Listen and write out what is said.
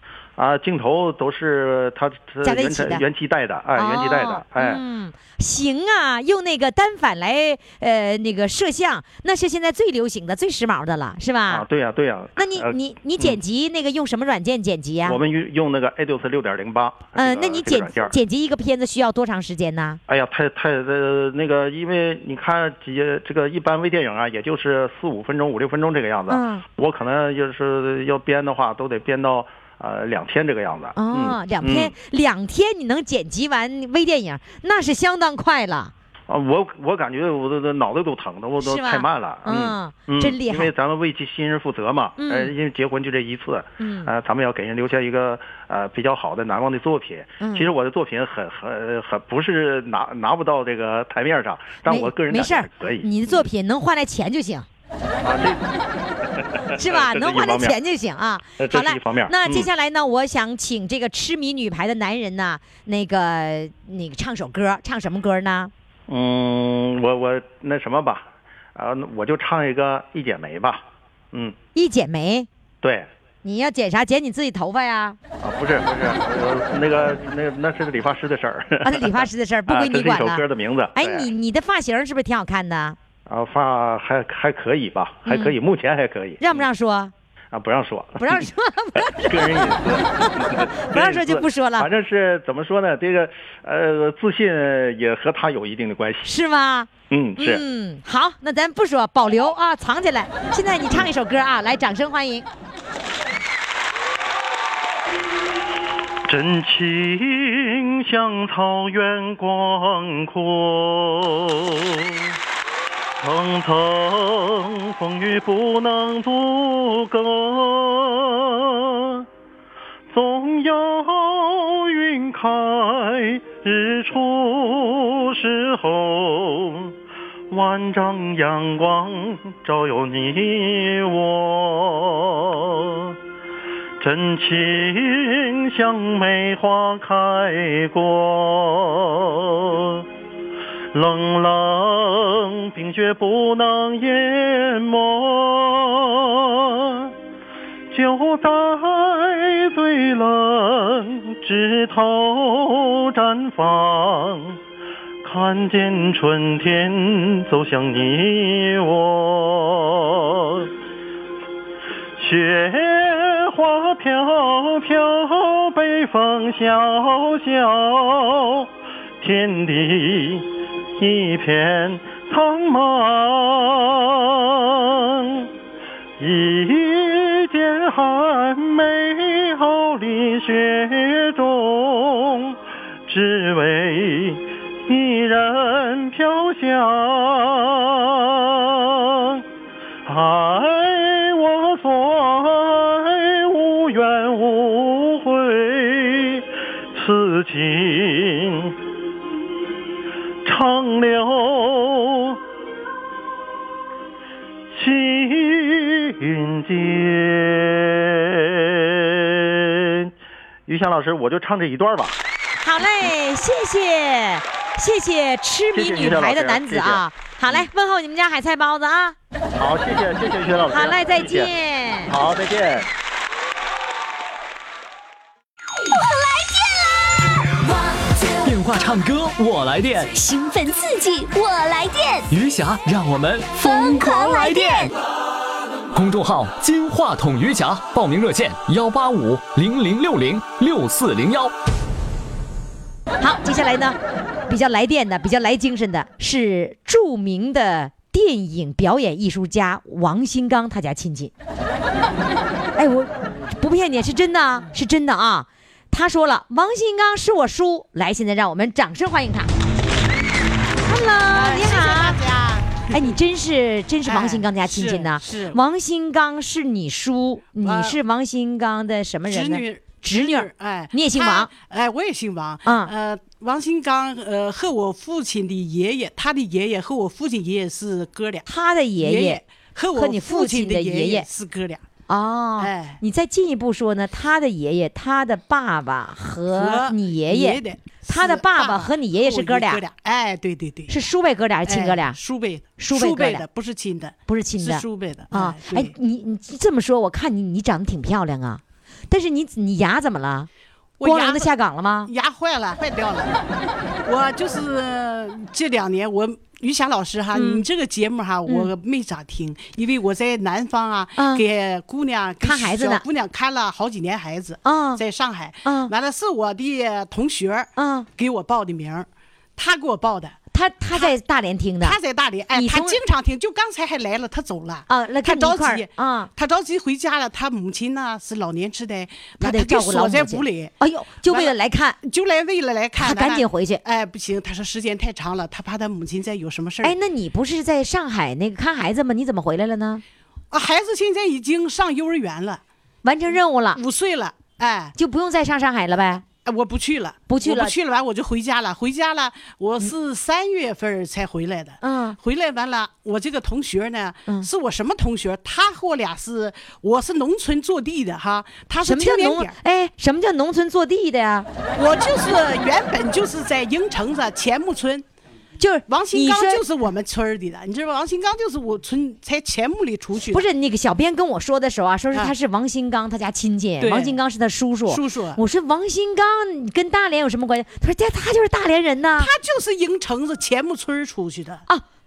啊镜头都是它它加在一原起的产原机带的，哎原机带的哦，哎嗯，行啊，用那个单反来呃那个摄像，那是现在最流行的、最时髦的了，是吧？啊对呀对呀。那你呃你你剪辑那个用什么软件剪辑呀、我们用用那个 Ados 六点零八，嗯、那你这个剪软件儿剪辑一个片子需要多长时间呢？哎呀，太太呃那个，因为你看几这个一般微电影啊，也就是四五分钟、五六分钟这个样子。嗯，我可能就是要编的话，都得编到呃两天这个样子。哦，嗯、两天、嗯两天你能剪辑完微电影，那是相当快了，啊，我我感觉我的脑袋都疼的，我都是吧太慢了。嗯嗯真厉害因为咱们为其新人负责嘛，嗯呃，因为结婚就这一次，嗯呃，咱们要给人留下一个呃比较好的难忘的作品。嗯其实我的作品很很很不是拿拿不到这个台面上，但没我个人没感事觉儿可以，。嗯啊你的作品能换来钱就行。是吧？ 这是能一换来方面钱就行啊。呃好这是了一方面，那嗯接下来呢，我想请这个痴迷女排的男人呢，那个那个唱首歌，唱什么歌呢？嗯，我我那什么吧，啊、我就唱一个《一剪梅》吧。嗯，一剪梅，对，你要剪啥？剪你自己头发 呀？啊，不是不是，呃那个那个那是理发师的事儿。啊，那理发师的事 儿不啊归你管这是一首歌了。的名字。哎，对你你的发型是不是挺好看的？啊，发还还可以吧，还可嗯以，目前还可以。让不让说？啊？不让说，不让说， 个人隐私， 不让说就不说了反，正是怎么说呢？这个呃，自信也和他有一定的关系。是吗？嗯， 是。嗯，好，那咱不说，保留啊，藏起来。现在你唱一首歌啊，来，掌声欢迎。真情像草原广阔，层层风雨不能阻隔，总有云开日出时候，万丈阳光照耀你我。真情像梅花开过，冷冷冰雪不能淹没。就在最冷枝头绽放，看见春天走向你我。雪花飘飘，北风萧萧，天地一片苍茫。一剪寒梅傲立雪中，只为一人飘香。爱我所爱，无怨无悔，此情长留心间。于翔老师，我就唱这一段吧。好嘞，谢谢，谢谢痴迷谢谢女于谦孩的老师男子啊！好嘞，问候你们家海菜包子啊！好，谢谢谢谢于翔老师。好嘞，再谢谢见。好，再见。电话唱歌我来电，兴奋刺激，我来电，余霞让我们疯狂来电！公众号“金话筒余霞”，报名热线：幺八五零零六零六四零幺。好，接下来呢，比较来电的、比较来精神的是著名的电影表演艺术家王新刚他家亲戚。 哎，我不骗你，是真的啊，是真的啊。他说了，王新刚是我叔。来，现在让我们掌声欢迎他。Hello，你好。哎，你真是真是王新刚家亲戚呢、哎是是王新刚是你叔，你是王新刚的什么侄人呢？女，侄女哎，你也姓他王？哎，我也姓王。嗯呃，王新刚，呃，和我父亲的爷爷，他的爷爷和我父亲爷爷是哥俩，他的爷爷爷和和我你父父亲亲的爷爷爷是哥俩，哦，哎你再进一步说呢？他的爷爷、他的爸爸和和你爷爷，的他的是爸爸爸和你爷爷是我哥爷俩哥俩，哎，对对对，是叔辈哥俩还是亲哥俩哎？叔辈的，叔辈哥俩的，不是亲的，不是亲的是叔辈的啊，哎哎对，你你这么说，我看你你长得挺漂亮啊，但是你你牙怎么了？我光牙荣的不下岗了吗？牙坏了，坏掉了。我就是这两年，我于霞老师哈，嗯你这个节目哈，我没咋听，因为我在南方啊，嗯给姑娘给看孩子呢小姑娘看了好几年孩子啊在上海，啊完了是我的同学，啊给我报的名儿，他给我报的，他他在大连听的，他在大连，哎，啊你他同经常听，就刚才还来了，他走了啊来他跟你一着块儿急啊他着急回家了，他母亲呢是老年痴呆，他完得他照就顾老锁母在亲屋里，哎呦，就为了完了来看。就来为了来看，他赶完了紧回去哎，不行，他说时间太长了，他怕他母亲再有什么事儿。哎，那你不是在上海那个看孩子吗？你怎么回来了呢？啊，孩子现在已经上幼儿园了，完成任务了，五岁了，哎，就不用再上上海了呗？哎我不去了，不去我了不去了，完我就回家了，回家了，我是三月份儿才回来的。嗯回来完了，我这个同学呢，嗯是我什么同学？他和我俩是，我是农村坐地的哈，他什是么叫青年农啊点儿？哎，什么叫农村坐地的呀？我就是原本就是在营城子钱木村。就是王新你刚说就是我们村儿里的，你知道吧？王新刚就是我村才钱木里出去的，不是那个小编跟我说的时候啊，说是啊他是王新刚他家亲戚，对王新刚是他叔叔。叔啊叔我说王新刚你跟大连有什么关系？他说这他就是大连人呐他，就是营城子钱木村儿出去的。